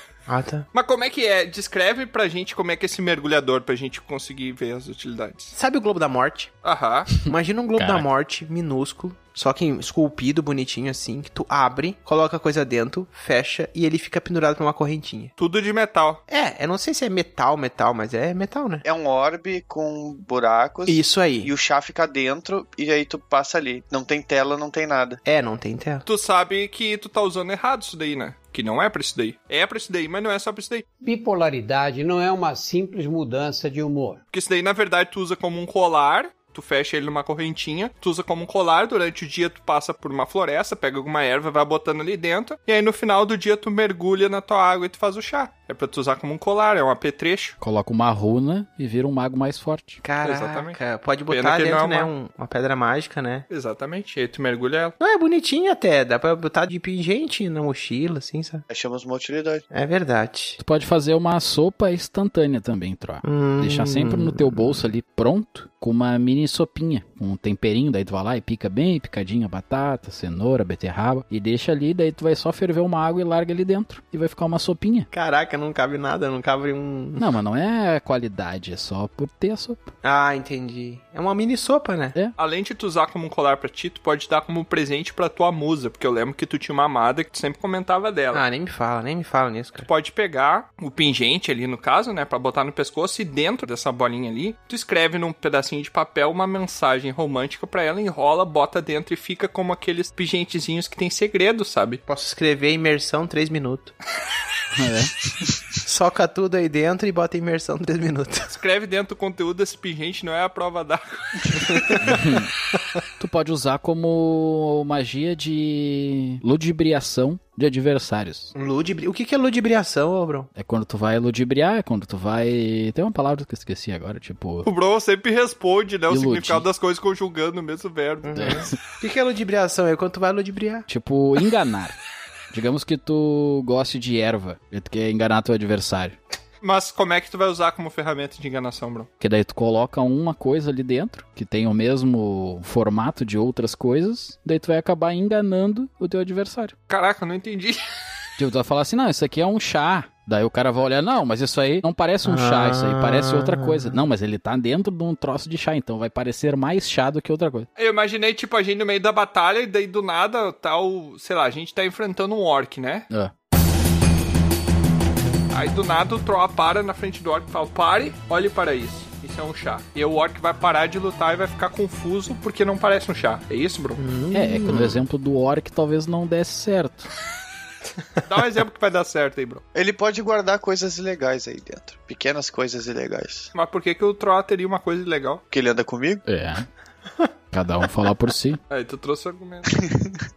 Ah, tá. Mas como é que é? Descreve pra gente como é que é esse mergulhador, pra gente conseguir ver as utilidades. Sabe o Globo da Morte? Aham. Imagina um Globo Caraca. da Morte minúsculo, Só que esculpido, bonitinho assim, que tu abre, coloca a coisa dentro, fecha e ele fica pendurado por uma correntinha. Tudo de metal. É, eu não sei se é metal, metal, mas é metal, né? É um orbe com buracos. Isso aí. E o chá fica dentro e aí tu passa ali. Não tem tela, não tem nada. É, não tem tela. Tu sabe que tu tá usando errado isso daí, né? Que não é pra isso daí. É pra isso daí, mas não é só pra isso daí. Bipolaridade não é uma simples mudança de humor. Porque isso daí, na verdade, tu usa como um colar tu fecha ele numa correntinha, tu usa como um colar, durante o dia tu passa por uma floresta, pega alguma erva, vai botando ali dentro, e aí no final do dia tu mergulha na tua água e tu faz o chá. É pra tu usar como um colar, é um apetrecho. Coloca uma runa e vira um mago mais forte. Caraca, Exatamente. pode Pena botar que ele dentro, não é né? uma- um- uma pedra mágica, né? Exatamente, aí tu mergulha ela. Não, é bonitinho até, dá pra botar de pingente na mochila, assim, sabe? Achamos uma utilidade. É verdade. Tu pode fazer uma sopa instantânea também, Troa. Hum, Deixar sempre no teu bolso ali pronto, com uma mini sopinha, com um temperinho, daí tu vai lá e pica bem, picadinha, batata, cenoura, beterraba, e deixa ali, daí tu vai só ferver uma água e larga ali dentro, e vai ficar uma sopinha. Caraca, não cabe nada, não cabe um. Não, mas não é qualidade, é só por ter a sopa. Ah, entendi. É uma mini sopa, né? Além de tu usar como um colar pra ti, tu pode dar como um presente pra tua musa, porque eu lembro que tu tinha uma amada que tu sempre comentava dela. Ah, nem me fala, nem me fala nisso, Tu cara. pode pegar o pingente ali, no caso, né, Pra botar no pescoço e dentro dessa bolinha ali, tu escreve num pedacinho de papel uma mensagem romântica pra ela, enrola, bota dentro e fica como aqueles pingentezinhos que tem segredo, sabe? Posso escrever imersão 3 minutos. É. Soca tudo aí dentro e bota imersão 3 minutos. Escreve dentro do conteúdo desse pingente, não é a prova d'água. Tu pode usar como magia de ludibriação de adversários. Ludibri... O que que é ludibriação, ô, Bruno? É quando tu vai ludibriar, é quando tu vai. Tem uma palavra que eu esqueci agora, tipo. O Bro sempre responde, né, o Ilude. significado das coisas conjugando o mesmo verbo. O que que é ludibriação? É quando tu vai ludibriar. Tipo, enganar. Digamos que tu goste de erva e tu quer enganar teu adversário. Mas como é que tu vai usar como ferramenta de enganação, Bro? Que daí tu coloca uma coisa ali dentro, que tem o mesmo formato de outras coisas, daí tu vai acabar enganando o teu adversário. Caraca, eu não entendi. Tipo, tu vai falar assim, não, isso aqui é um chá. Daí o cara vai olhar, não, mas isso aí não parece um chá, isso aí parece outra coisa. Não, mas ele tá dentro de um troço de chá, então vai parecer mais chá do que outra coisa. Eu imaginei, tipo, a gente no meio da batalha e daí do nada tal, sei lá, a gente tá enfrentando um orc, né? É. Aí do nada o Troa para na frente do orc e fala: pare, olhe para isso. Isso é um chá. E aí o orc vai parar de lutar e vai ficar confuso porque não parece um chá. É isso, bro? É, é que Hum. no exemplo do orc talvez não desse certo. Dá um exemplo que vai dar certo aí, bro. Ele pode guardar coisas ilegais aí dentro. Pequenas coisas ilegais. Mas por que, que o Troa teria uma coisa legal? Porque ele anda comigo? É. Cada um falar por si. Aí tu trouxe o argumento.